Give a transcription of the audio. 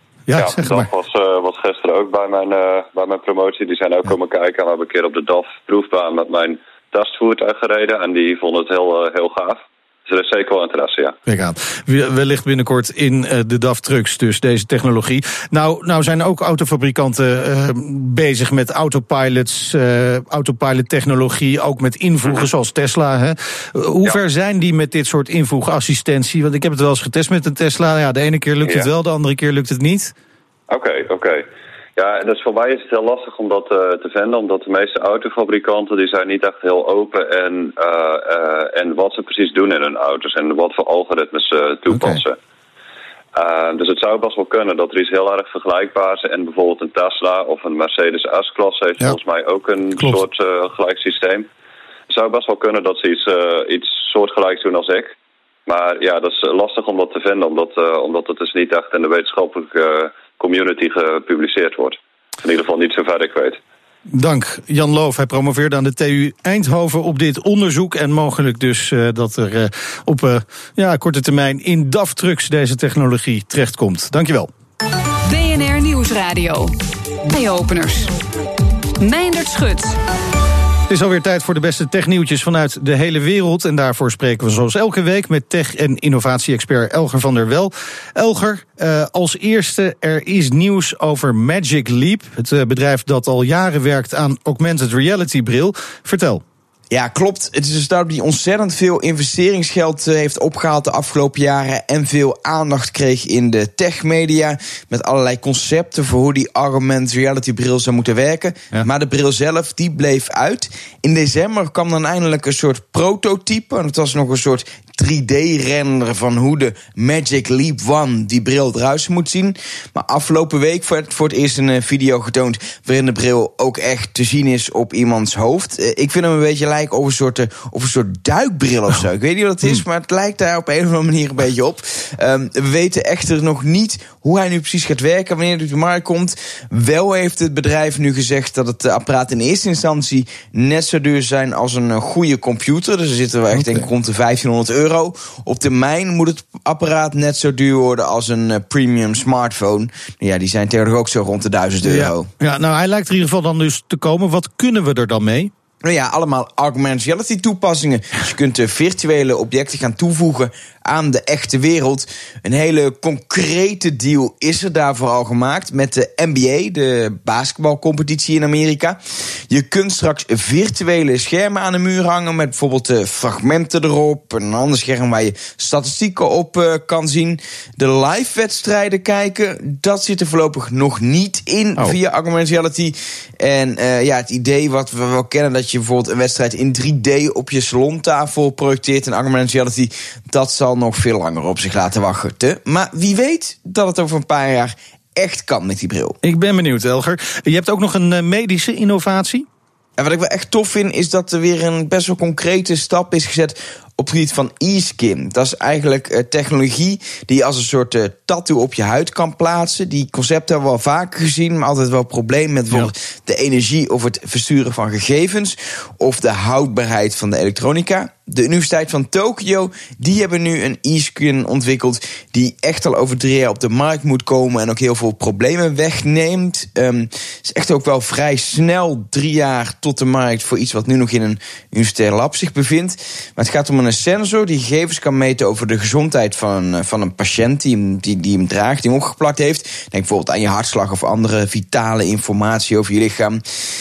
ja, ja, zeg DAF maar. was, uh, was gisteren ook bij mijn, bij mijn promotie. Die zijn ook komen kijken. En we hebben een keer op de DAF proefbaan met mijn testvoertuig gereden. En die vonden het heel, heel gaaf. Dus er is zeker wel interesse, ja. Kijk aan. Wellicht binnenkort in uh, de DAF trucks, dus deze technologie. Nou, nou zijn ook autofabrikanten uh, bezig met autopilots, uh, autopilot technologie, ook met invoegen zoals Tesla. Hè. Hoe ver zijn die met dit soort invoegassistentie? Want ik heb het wel eens getest met een Tesla. Ja, de ene keer lukt het wel, de andere keer lukt het niet. Oké, oké. Ja, dus voor mij is het heel lastig om dat uh, te vinden, omdat de meeste autofabrikanten die zijn niet echt heel open en, uh, uh, en wat ze precies doen in hun auto's en wat voor algoritmes ze toepassen. Okay. dus het zou best wel kunnen dat er iets heel erg vergelijkbaars en bijvoorbeeld een Tesla of een Mercedes S-klasse heeft Ja. volgens mij ook een Klopt. soort gelijk systeem. Het zou best wel kunnen dat ze iets, iets soortgelijks doen als ik. Maar ja, dat is lastig om dat te vinden, omdat, omdat het dus niet echt in de wetenschappelijke community gepubliceerd wordt. In ieder geval niet zover ik weet. Dank, Jan Loof. Hij promoveerde aan de TU Eindhoven op dit onderzoek. En mogelijk dus uh, dat er uh, op uh, ja, korte termijn in DAF-trucks deze technologie terechtkomt. Dankjewel. BNR Nieuwsradio. Eye-openers. Meindert Schut. Het is alweer tijd voor de beste technieuwtjes vanuit de hele wereld. En daarvoor spreken we zoals elke week met tech- en innovatie-expert Elger van der Wel. Elger, uh, als eerste, er is nieuws over Magic Leap. Het uh, bedrijf dat al jaren werkt aan augmented reality bril. Vertel. Ja, klopt. Het is een start die ontzettend veel investeringsgeld heeft opgehaald de afgelopen jaren. En veel aandacht kreeg in de techmedia. Met allerlei concepten voor hoe die augmented reality bril zou moeten werken. Ja. Maar de bril zelf, die bleef uit. In december kwam dan eindelijk een soort prototype. En het was nog een soort 3D-render van hoe de Magic Leap One die bril eruit moet zien. Maar afgelopen week werd voor het eerst een video getoond waarin de bril ook echt te zien is op iemands hoofd. Ik vind hem een beetje lijken op een soort, of een soort duikbril of zo. Ik weet niet wat het is, maar het lijkt daar op een of andere manier een beetje op. Um, we weten echter nog niet hoe hij nu precies gaat werken, wanneer hij op de markt komt. Wel heeft het bedrijf nu gezegd dat het apparaat in eerste instantie net zo duur zijn als een goede computer. Dus er zitten we echt okay. denk ik rond de 1500 euro euro. Op termijn moet het apparaat net zo duur worden als een uh, premium smartphone. Ja, die zijn tegenwoordig ook zo rond de 1000 euro. Ja, ja, nou hij lijkt er in ieder geval dan dus te komen. Wat kunnen we er dan mee? Nou ja, allemaal augmented reality toepassingen. Dus je kunt virtuele objecten gaan toevoegen aan de echte wereld. Een hele concrete deal is er daarvoor al gemaakt met de NBA, de basketbalcompetitie in Amerika. Je kunt straks virtuele schermen aan de muur hangen met bijvoorbeeld fragmenten erop. Een ander scherm waar je statistieken op kan zien. De live wedstrijden kijken, dat zit er voorlopig nog niet in oh. via augmented reality. En uh, ja, het idee wat we wel kennen, dat je bijvoorbeeld een wedstrijd in 3D op je salontafel projecteert in augmented reality, dat zal nog veel langer op zich laten wachten. Maar wie weet dat het over een paar jaar echt kan met die bril. Ik ben benieuwd, Elger. Je hebt ook nog een medische innovatie? En wat ik wel echt tof vind, is dat er weer een best wel concrete stap is gezet op het gebied van e-skin. Dat is eigenlijk uh, technologie die je als een soort uh, tattoo op je huid kan plaatsen. Die concepten hebben we al vaker gezien, maar altijd wel probleem met bijvoorbeeld ja. de energie of het versturen van gegevens of de houdbaarheid van de elektronica. De Universiteit van Tokio, die hebben nu een e-skin ontwikkeld die echt al over drie jaar op de markt moet komen en ook heel veel problemen wegneemt. Um, is echt ook wel vrij snel drie jaar tot de markt voor iets wat nu nog in een universitair lab zich bevindt. Maar het gaat om een sensor die gegevens kan meten over de gezondheid van, van een patiënt die hem, die, die hem draagt, die hem opgeplakt heeft. Denk bijvoorbeeld aan je hartslag of andere vitale informatie over je lichaam.